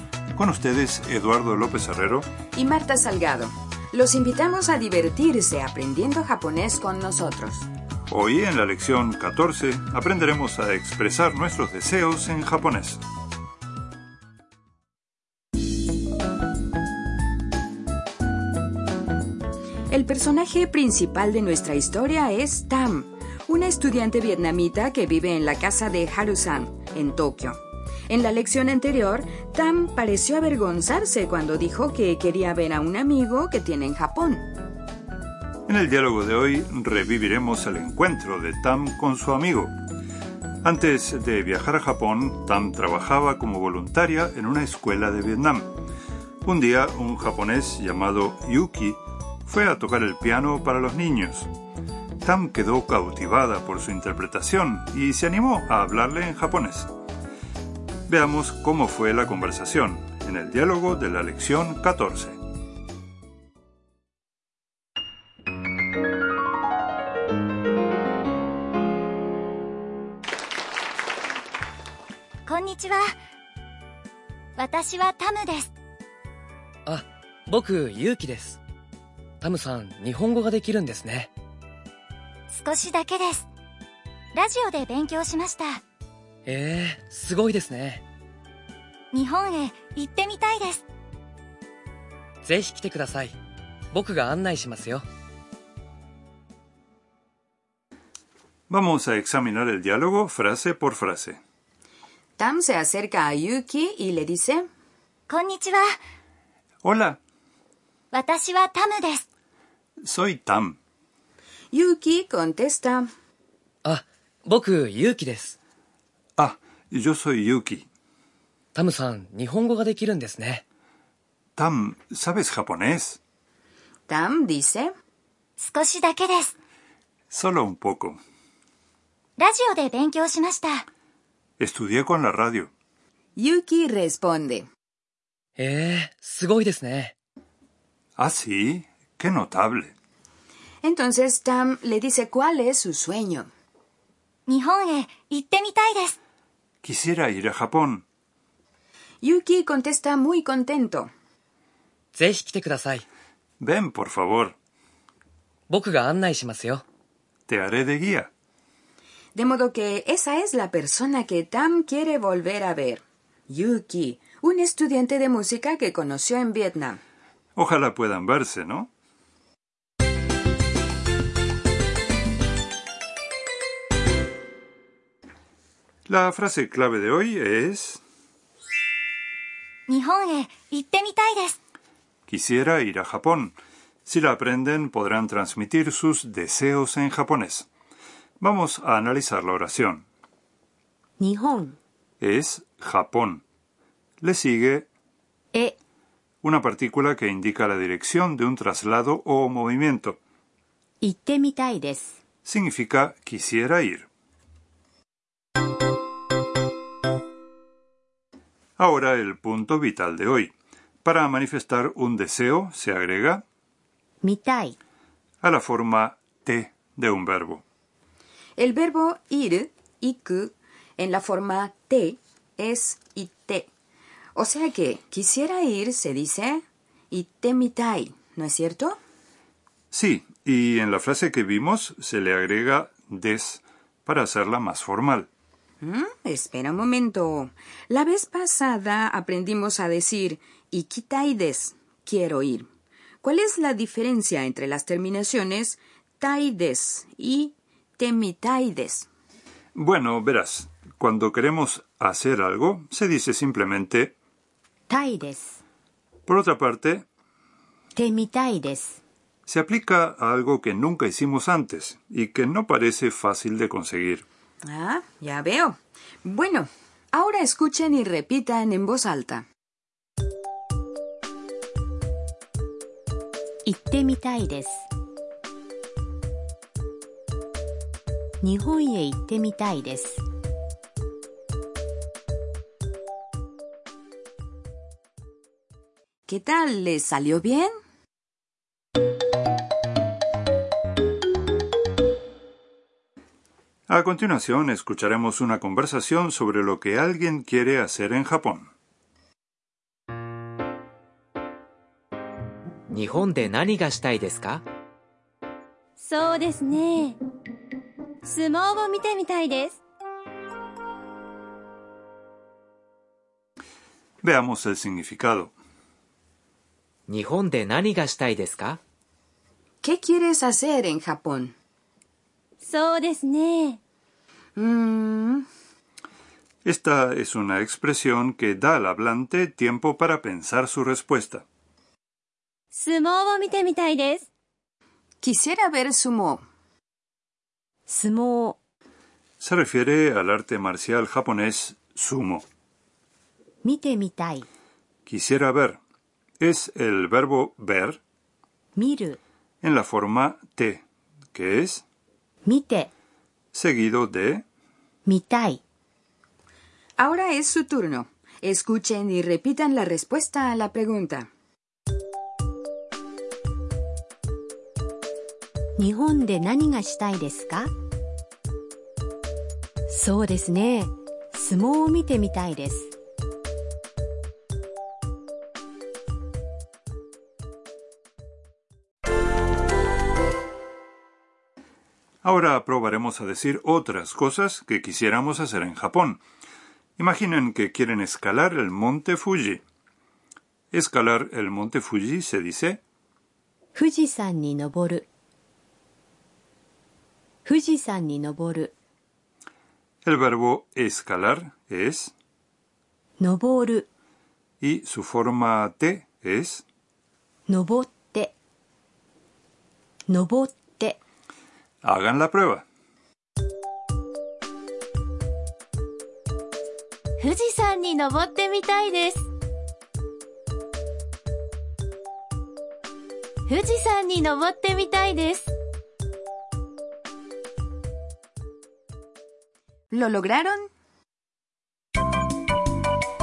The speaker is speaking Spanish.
Con ustedes Eduardo López Herrero y Marta Salgado. Los invitamos a divertirse aprendiendo japonés con nosotros. Hoy en la lección 14 aprenderemos a expresar nuestros deseos en japonés. El personaje principal de nuestra historia es Tam, una estudiante vietnamita que vive en la casa de Harusan, en Tokio. En la lección anterior, Tam pareció avergonzarse cuando dijo que quería ver a un amigo que tiene en Japón. En el diálogo de hoy reviviremos el encuentro de Tam con su amigo. Antes de viajar a Japón, Tam trabajaba como voluntaria en una escuela de Vietnam. Un día, un japonés llamado Yuki fue a tocar el piano para los niños. Tam quedó cautivada por su interpretación y se animó a hablarle en japonés. Veamos cómo fue la conversación en el diálogo de la lección 14. こんにちは。私はタムです。あ、僕、ゆうきです。タムさん、日本語ができるんですね。少しだけです。ラジオで勉強しました。ええすごいですね。日本へ行ってみたいです。ぜひ来てください。僕が案内しますよ。 Vamos a examinar el diálogo frase por frase. Tam se acerca a Yuki y le dice, こんにちは。 Hola, 私はタムです。 soy Tam. Yuki contesta, あ、僕、ゆうきです。 Ah, yo soy Yuki. タムさん、日本語ができるんですね。 Tam, ¿sabes japonés? Tam dice, 少しだけです。 Solo un poco. ラジオで勉強しました。 Estudié con la radio. Yuki responde. ええすごいですね。 Ah, sí, qué notable. Entonces Tam le dice cuál es su sueño. 日本へ行ってみたいです。 Quisiera ir a Japón. Yuki contesta muy contento. ぜひ来てください。 Ven, por favor. 僕が案内しますよ。 Te haré de guía. De modo que esa es la persona que Tam quiere volver a ver. Yuki, un estudiante de música que conoció en Vietnam. Ojalá puedan verse, ¿no? La frase clave de hoy es 日本へ行ってみたいです。 quisiera ir a Japón. Si la aprenden podrán transmitir sus deseos en japonés. Vamos a analizar la oración. 日本 Es Japón. Le sigue へ una partícula que indica la dirección de un traslado o movimiento. 行ってみたいです。 Significa quisiera ir. Ahora el punto vital de hoy. Para manifestar un deseo se agrega 見たい a la forma te de un verbo. El verbo ir, iku, en la forma te, es ite. O sea que quisiera ir se dice itemitai, ¿no es cierto? Sí, y en la frase que vimos se le agrega des para hacerla más formal. Mm, espera un momento. La vez pasada aprendimos a decir ikitaides, quiero ir. ¿Cuál es la diferencia entre las terminaciones taides y temitaides? Bueno, verás, cuando queremos hacer algo se dice simplemente たいです。 Por otra parte, てみたいです。 se aplica a algo que nunca hicimos antes y que no parece fácil de conseguir. Ah, ya veo. Bueno, ahora escuchen y repitan en voz alta. 行ってみたいです。日本へ行ってみたいです。 ¿Qué tal? ¿Les salió bien? A continuación, escucharemos una conversación sobre lo que alguien quiere hacer en Japón. 日本で何がしたいですかそうですね相撲を見てみたいです Veamos el significado. 日本で何がしたいですか ¿Qué quieres hacer en Japón? そうですね Mm, Esta es una expresión que da al hablante tiempo para pensar su respuesta. 相撲を見てみたいです quisiera ver sumo. 相撲 Se refiere al arte marcial japonés sumo. 見てみたい Quisiera ver. Es el verbo ver 見る en la forma te, que es 見て seguido de 見たい Ahora es su turno. Escuchen y repitan la respuesta a la pregunta. 日本で何がしたいですかそうですね相撲を見てみたいです Ahora probaremos a decir otras cosas que quisiéramos hacer en Japón. Imaginen que quieren escalar el monte Fuji. Escalar el monte Fuji se dice 富士山に登る富士山に登る el verbo escalar es 登る y su forma te es. 登って登って Hagan la prueba. 富士山に登ってみたいです富士山に登ってみたいです ¿Lo lograron?